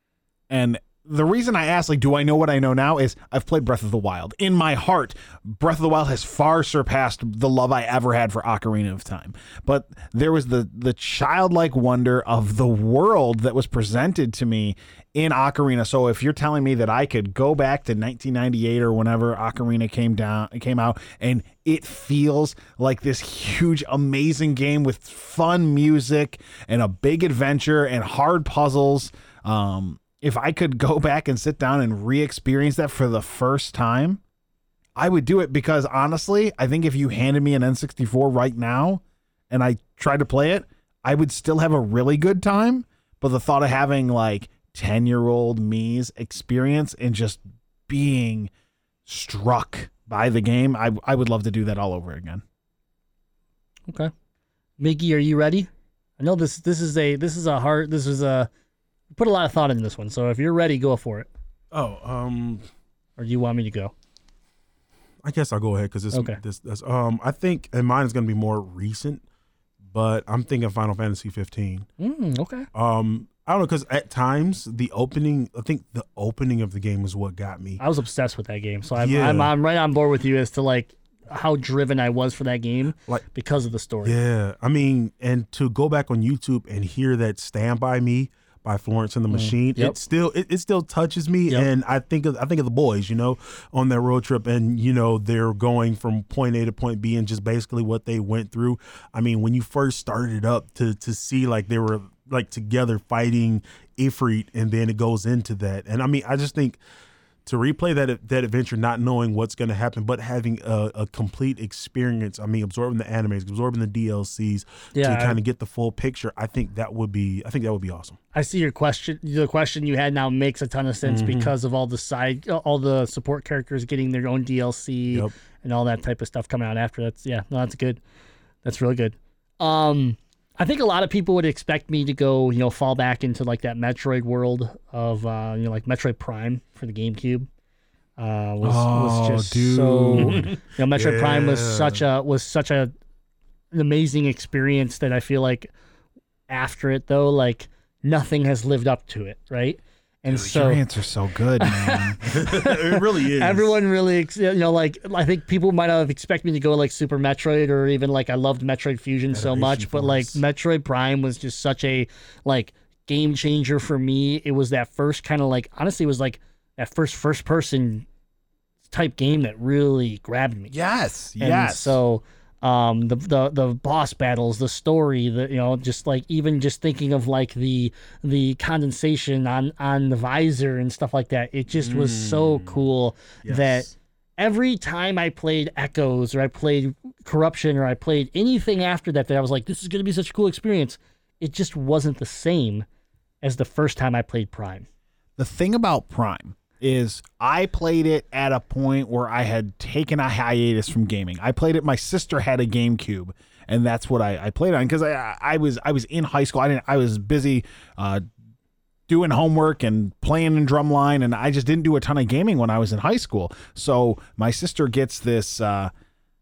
And the reason I ask, like, do I know what I know now is I've played Breath of the Wild. In my heart, Breath of the Wild has far surpassed the love I ever had for Ocarina of Time. But there was the the childlike wonder of the world that was presented to me in Ocarina. So if you're telling me that I could go back to 1998 or whenever Ocarina came down, came out, and it feels like this huge, amazing game with fun music and a big adventure and hard puzzles. Um, if I could go back and sit down and re-experience that for the first time, I would do it because honestly, I think if you handed me an N64 right now and I tried to play it, I would still have a really good time. But the thought of having like 10 year old me's experience and just being struck by the game, I, I would love to do that all over again. Okay. Mickey, are you ready? I know this this is a this is a hard this is a put a lot of thought in this one. So if you're ready, go for it. Oh, um, Or do you want me to go? I guess I'll go ahead because this, Okay. this, this, um, I think, and mine is going to be more recent, but I'm thinking Final Fantasy 15. Mm, okay. Um, I don't know because at times the opening, I think the opening of the game is what got me. I was obsessed with that game, so I'm, Yeah. I'm I'm right on board with you as to like how driven I was for that game, Like- because of the story. Yeah, I mean, and to go back on YouTube and hear that "Stand by Me" by Florence and the Machine, Mm, yep. it still it, it still touches me, Yep. and I think of I think of the boys, you know, on that road trip, and you know they're going from point A to point B, and just basically what they went through. I mean, when you first started it up, to to see like they were like together fighting Ifrit, and then it goes into that, and I mean, I just think to replay that that adventure, not knowing what's going to happen, but having a, a complete experience. I mean, absorbing the animes, absorbing the DLCs Yeah, to kind of get the full picture. I think that would be. I think that would be awesome. I see your question. The question you had now makes a ton of sense Mm-hmm. because of all the side, all the support characters getting their own DLC Yep. and all that type of stuff coming out after. That's yeah, no, that's good. That's really good. Um, I think a lot of people would expect me to go, you know, fall back into like that Metroid world of, uh, you know, like Metroid Prime for the GameCube. Uh, was, was Oh, dude. so, you know, Metroid Prime was such a was such a an amazing experience that I feel like after it though, like nothing has lived up to it, right? And so Your answer's so good, man. it really is. Everyone really, you know, like I think people might have expected me to go like Super Metroid or even like I loved Metroid Fusion so Federation much, but like Metroid Prime was just such a like game changer for me. It was that first kind of like honestly, it was like that first first person type game that really grabbed me. yes, And yes. so um the, the the boss battles, the story, the you know, just like even just thinking of like the the condensation on on the visor and stuff like that. It just was so cool that every time I played Echoes or I played Corruption or I played anything after that that I was like, this is gonna be such a cool experience. It just wasn't the same as the first time I played Prime. the thing about Prime is I played it at a point where I had taken a hiatus from gaming. I played it. My sister had a GameCube, and that's what I, I played on because I I was I was in high school. I didn't I was busy. Uh, doing homework and playing in drumline and I just didn't do a ton of gaming when I was in high school. So my sister gets this uh